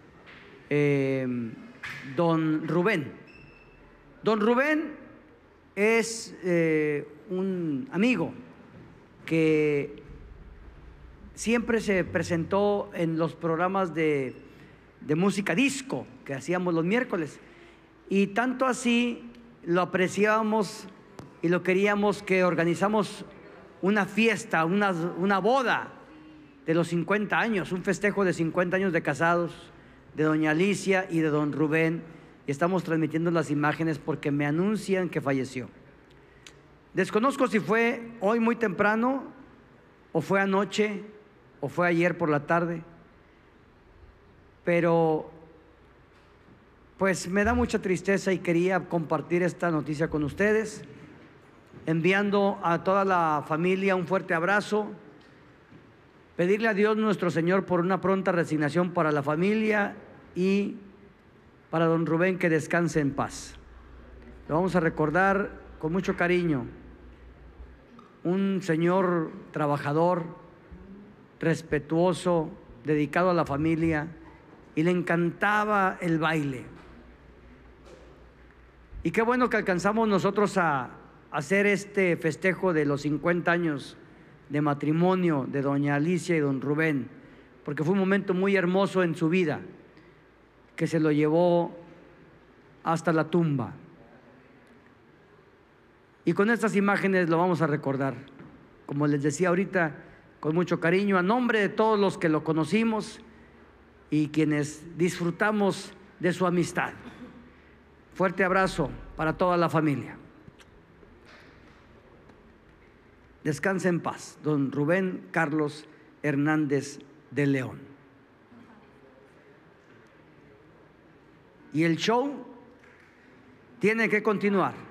eh, don Rubén. Don Rubén es eh, un amigo que siempre se presentó en los programas de, de música disco que hacíamos los miércoles. Y tanto así lo apreciábamos y lo queríamos que organizamos una fiesta, una, una boda de los 50 años, un festejo de 50 años de casados de doña Alicia y de don Rubén. Y estamos transmitiendo las imágenes porque me anuncian que falleció. Desconozco si fue hoy muy temprano, o fue anoche, o fue ayer por la tarde, pero pues me da mucha tristeza y quería compartir esta noticia con ustedes enviando a toda la familia un fuerte abrazo, pedirle a Dios nuestro Señor por una pronta resignación para la familia y para don Rubén que descanse en paz. Lo vamos a recordar con mucho cariño. Un señor trabajador, respetuoso, dedicado a la familia y le encantaba el baile. Y qué bueno que alcanzamos nosotros a, hacer este festejo de los 50 años de matrimonio de doña Alicia y don Rubén, porque fue un momento muy hermoso en su vida, que se lo llevó hasta la tumba. Y con estas imágenes lo vamos a recordar, como les decía ahorita, con mucho cariño, a nombre de todos los que lo conocimos y quienes disfrutamos de su amistad. Fuerte abrazo para toda la familia. Descanse en paz, don Rubén Carlos Hernández de León. Y el show tiene que continuar,